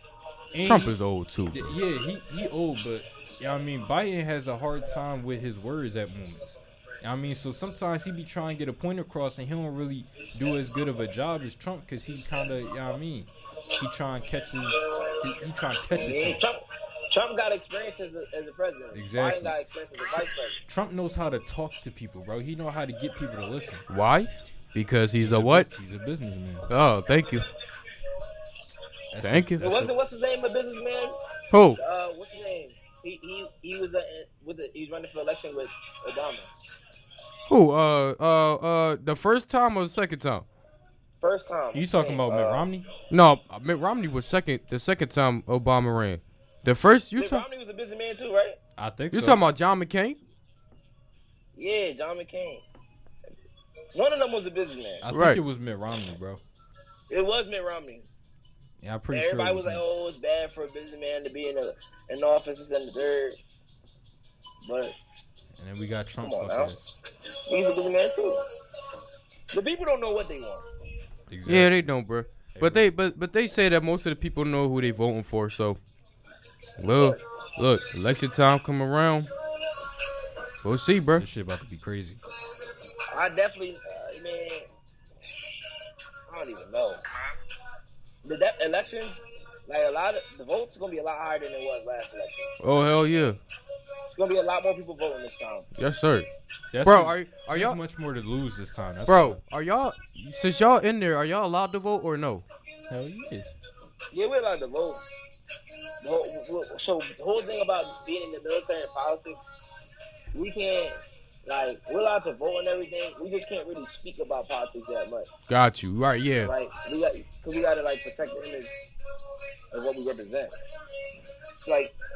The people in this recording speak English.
And Trump is old too. Th- bro. Yeah, he, he old, but yeah, I mean Biden has a hard time with his words at moments. I mean, so sometimes he be trying to get a point across, and he don't really do as good of a job as Trump, cause he kind of, yeah, I mean, he trying to catch his, he, he trying to catch Yeah, himself. Trump, Trump got experience as a, as a president. Exactly. Biden got experience as a vice president. Trump knows how to talk to people, bro. He know how to get people to listen. Why? Because he's a what? He's a businessman. Oh, thank you. That's Thank the- you. that's What's, the- what's his name? A businessman? Who? Uh, what's his name? He he he was uh with the, he's running for election with Obama. Who? Uh, uh, uh, the first time or the second time? First time. You talking about uh, Mitt Romney? No, Mitt Romney was second. The second time Obama ran. The first you Mitt talk, Romney was a busy man too, right? I think you so. talking about John McCain? Yeah, John McCain. One of them was a businessman. I think Right. it was Mitt Romney, bro. It was Mitt Romney. Yeah, I'm pretty Everybody sure. it was was like, him. "Oh, it's bad for a businessman to be in a in office this and the third. But And then we got Trump oh, Come fuck on now. ass. he's a businessman too. The people don't know what they want. Exactly. Yeah, they don't, bro. But bro. they, but but they say that most of the people know who they voting for. So, well, look, election time come around. We'll see, bro. This shit about to be crazy. I definitely, uh, man, I don't even know. The de- elections, like a lot of the votes, gonna be a lot higher than it was last election. Oh hell yeah, It's gonna be a lot more people voting this time. yes sir. That's Bro, what- are are there's y'all, much more to lose this time? That's bro, are y'all since y'all in there, are y'all allowed to vote or no? all. hell yeah. Yeah, we're allowed to vote. The whole- wh- So the whole thing about being in the military and politics, we can't like we're allowed to vote and everything. We just can't really speak about politics that much. Got you right, yeah. Like we got, cause we gotta like protect the image of what we represent. It's like